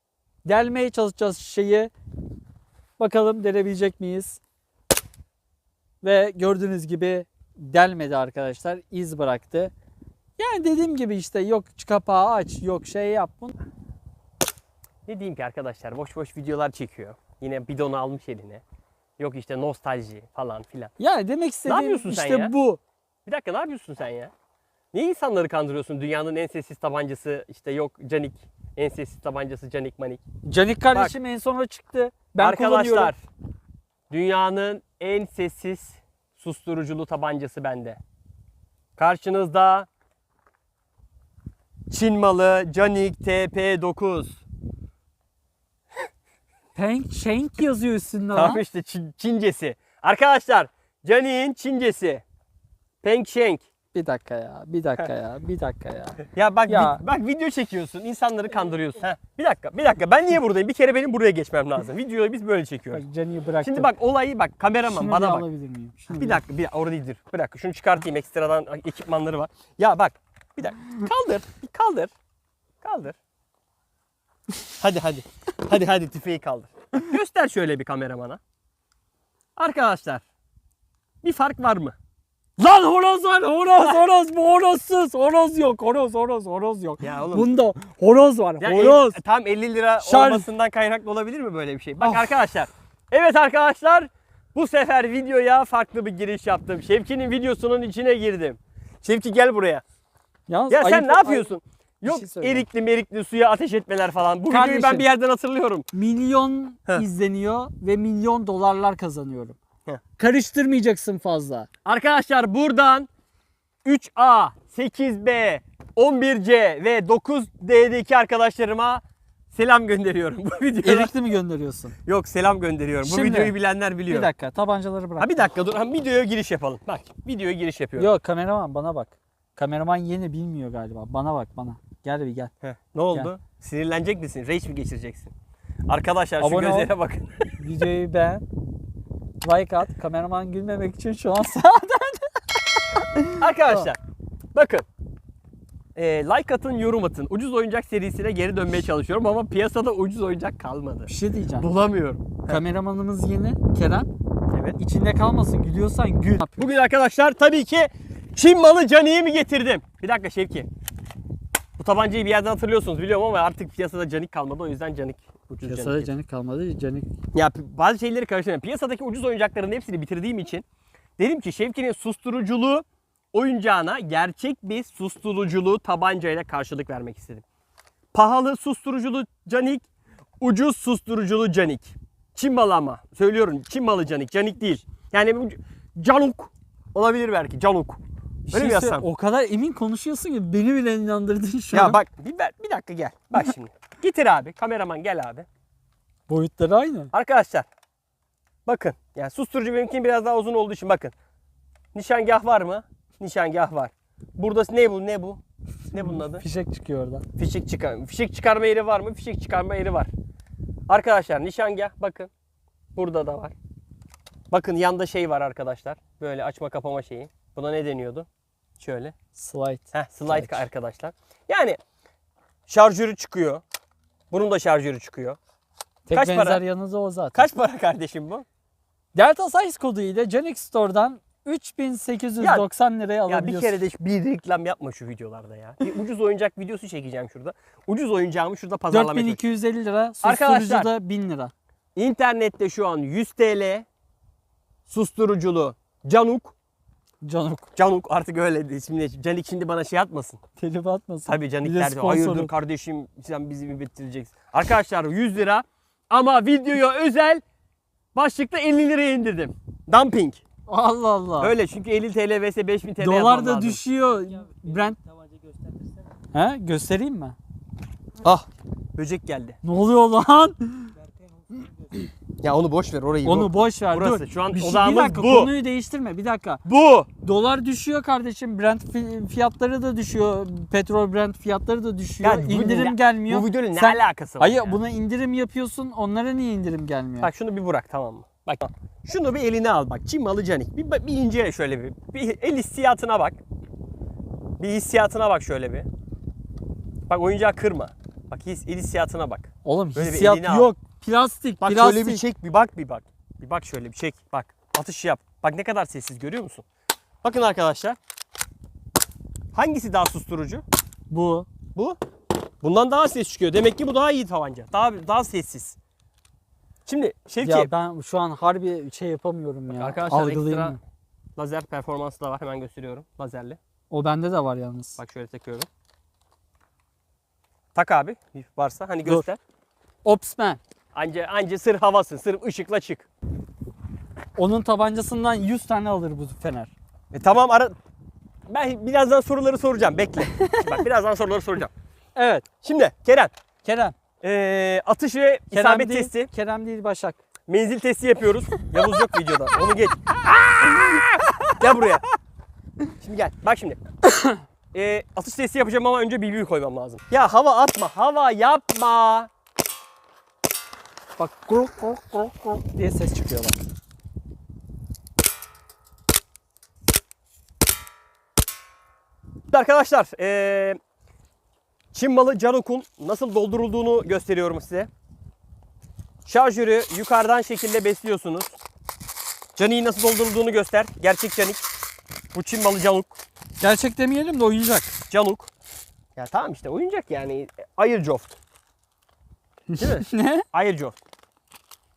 delmeye çalışacağız şeyi. Bakalım delebilecek miyiz? Ve gördüğünüz gibi delmedi arkadaşlar. iz bıraktı. Yani dediğim gibi işte yok kapağı aç, yok şey yap. Bunu- Ne diyeyim ki arkadaşlar boş boş videolar çekiyor. Yine bidonu almış eline. Yok işte nostalji falan filan. Yani demek istediğim yapıyorsun sen işte ya? bu. Bir dakika ne yapıyorsun sen ya? Niye insanları kandırıyorsun? Dünyanın en sessiz tabancası işte yok Canik. En sessiz tabancası Canik Manik. Canik kardeşim en son o çıktı. Ben Arkadaşlar dünyanın en sessiz susturuculu tabancası bende. Karşınızda Çin malı Canik TP9. Peng Shenk yazıyor üstünde Tamam lan. işte Çin- Çincesi. Arkadaşlar Canik'in Çincesi. Peng Sheng. Bir dakika ya, bir dakika ya, bir dakika ya. Ya bak Ya. vi- bak video çekiyorsun, insanları kandırıyorsun. Heh, bir dakika, bir dakika. Ben niye buradayım? Bir kere benim buraya geçmem lazım. Videoyu biz böyle Bak çekiyoruz. Canik'i bıraktım. Şimdi bak olayı bak kameraman Şunu bana bir bak. alabilir miyim? Şunu Bir dakika, bir orada değildir. Bir dakika şunu çıkartayım ekstradan ekipmanları var. Ya bak, bir dakika. Kaldır, bir kaldır. Kaldır. Hadi hadi. Hadi hadi tüfeği kaldır. Göster şöyle bir kameramana. Arkadaşlar, bir fark var mı? Lan horoz var, horoz, horoz. Bu horozsuz. Horoz yok, horoz, horoz, horoz yok. Ya oğlum. Bunda horoz var, Ya horoz. el- tam 50 lira Şarj. olmasından kaynaklı olabilir mi böyle bir şey? Bak Of. arkadaşlar. Evet arkadaşlar. Bu sefer videoya farklı bir giriş yaptım. Şevki'nin videosunun içine girdim. Şevki gel buraya. Yalnız Ya sen ayıp- ne yapıyorsun? Bir Yok şey söyleyeyim. erikli merikli suya ateş etmeler falan. Bu videoyu ben Kardeşim. bir yerden hatırlıyorum. Milyon Heh. izleniyor ve milyon dolarlar kazanıyorum. Heh. Karıştırmayacaksın fazla. Arkadaşlar buradan 3A, 8B, 11C ve 9D'deki arkadaşlarıma selam gönderiyorum. Bu videoya Erikli mi gönderiyorsun? yok selam gönderiyorum. Bu Şimdi- videoyu bilenler biliyor. Bir dakika, tabancaları bırak. Ha bir dakika dur. Ha, videoya giriş yapalım. Bak videoya giriş yapıyorum. Yok kameraman bana bak. Kameraman yeni bilmiyor galiba. Bana bak bana. Gel bir gel. Heh, ne oldu? Sinirlenecek misin? Rage mi geçireceksin? Arkadaşlar şu Abone ol. gözlere bakın. Videoyu beğen. Like at. Kameraman gülmemek için şu an Arkadaşlar bakın. Ee, like atın, yorum atın. Ucuz oyuncak serisine geri dönmeye çalışıyorum ama piyasada ucuz oyuncak kalmadı. bir şey diyeceğim. Bulamıyorum. Kameramanımız yeni. Kerem. Evet. İçinde kalmasın. Gülüyorsan gül. Bugün arkadaşlar tabii ki Çin malı Cani'yi mi getirdim? Bir dakika Şevki. Bu tabancayı bir yerden hatırlıyorsunuz biliyorum ama artık piyasada Canik kalmadı o yüzden Canik. Ucuz Piyasada Canik. canik kalmadı. Canik. Ya bazı şeyleri karıştırıyorum. Piyasadaki ucuz oyuncakların hepsini bitirdiğim için dedim ki Şevki'nin susturuculuğu oyuncağına gerçek bir susturuculuğu tabancayla karşılık vermek istedim. Pahalı susturuculu canik, ucuz susturuculu canik. Çin malı ama. Söylüyorum Çin malı canik, canik değil. Yani bu canuk olabilir belki canuk. Öyle şey mi söyle- yazsam? O kadar emin konuşuyorsun ki beni bile inandırdın şu an. Ya bak bir, bir dakika gel. Bak şimdi. Getir abi. Kameraman gel abi. Boyutları aynı. Arkadaşlar bakın yani susturucu benimkinin biraz daha uzun olduğu için bakın. Nişangah var mı? Nişangah var. Burada ne bu ne bu? Ne bunun adı? Fişek çıkıyor oradan. Fişek çıkar. Fişek çıkarma yeri var mı? Fişek çıkarma yeri var. Arkadaşlar nişangah bakın. Burada da var. Bakın yanda şey var arkadaşlar. Böyle açma kapama şeyi. Buna ne deniyordu? Şöyle. Slide. Heh, slide Slide. arkadaşlar. Yani şarjörü çıkıyor. Bunun da şarjörü çıkıyor. Tek Kaç benzer para? yanı da o zaten. Kaç para kardeşim bu? Delta Size kodu ile Canik Store'dan 3890 liraya Ya bir alabiliyorsun. kere de bir reklam yapma şu videolarda ya. Bir ucuz oyuncak videosu çekeceğim şurada. Ucuz oyuncağımı şurada pazarlamaya çalışıyorum. 4250 lira, susturucu da 1000 lira. İnternette şu an 100 TL susturuculu Canuk. Canuk. Canuk artık öyle ismini. Canik şimdi bana şey atmasın. Telif atmasın. Tabii Bir Canik de. Hayırdır kardeşim sen bizi mi bitireceksin? Arkadaşlar 100 lira ama videoya özel başlıkta 50 liraya indirdim. Dumping. Allah Allah. Öyle çünkü 50 TL vs 5000 TL Dolar da düşüyor. Brent. He göstereyim mi? Ah böcek geldi. Ne oluyor lan? Ya onu boş ver orayı. Onu boş ver burası. dur. Şu an bir, şey- bir dakika bu. konuyu değiştirme bir dakika. Bu. Dolar düşüyor kardeşim. Brent fi- fiyatları da düşüyor. Petrol Brent fiyatları da düşüyor. Ya bu indirim ne- gelmiyor. Bu videonun ne Sen- alakası var Hayır ya? buna indirim yapıyorsun. Onlara niye indirim gelmiyor? Bak şunu bir bırak tamam mı? Bak şunu bir eline al bak. Çin malı canik. Bir, bir incele şöyle bir. Bir el hissiyatına bak. Bir hissiyatına bak şöyle bir. Bak oyuncağı kırma. Bak his, el hissiyatına bak. Oğlum Böyle hissiyat yok. Plastik, Bak plastik. şöyle bir çek bir bak bir bak. Bir bak şöyle bir çek bak. Atış yap. Bak ne kadar sessiz görüyor musun? Bakın arkadaşlar. Hangisi daha susturucu? Bu. Bu. Bundan daha ses çıkıyor. Demek ki bu daha iyi tabanca. Daha daha sessiz. Şimdi Şevki Ya ben şu an harbi şey yapamıyorum ya. arkadaşlar ekstra lazer performansı da var. Hemen gösteriyorum. Lazerli. O bende de var yalnız. Bak şöyle takıyorum. Tak abi varsa hani Dur. göster. Opsman. Anca anca sırf havasın, sırf ışıkla çık. Onun tabancasından 100 tane alır bu fener. E tamam ara ben birazdan soruları soracağım. Bekle. Şimdi Bak birazdan soruları soracağım. Evet. Şimdi Kerem, Kerem. ee, atış ve Kerem isabet değil, testi, Kerem değil Başak. menzil testi yapıyoruz. Yavuz yok videoda. Onu geç. gel buraya. Şimdi gel. Bak şimdi. Ee, atış testi yapacağım ama önce bilgiyi koymam lazım. Ya hava atma. Hava yapma. Bak grok grok grok grok diye ses çıkıyor bak. Arkadaşlar, ee, Çin malı Canok'un nasıl doldurulduğunu gösteriyorum size. Şarjörü yukarıdan şekilde besliyorsunuz. Canik'i nasıl doldurulduğunu göster. Gerçek Canik. Bu Çin malı Canok. Gerçek demeyelim de oyuncak. Canok. Ya tamam işte oyuncak yani. Airjoft. Değil mi? ne? Airjoft.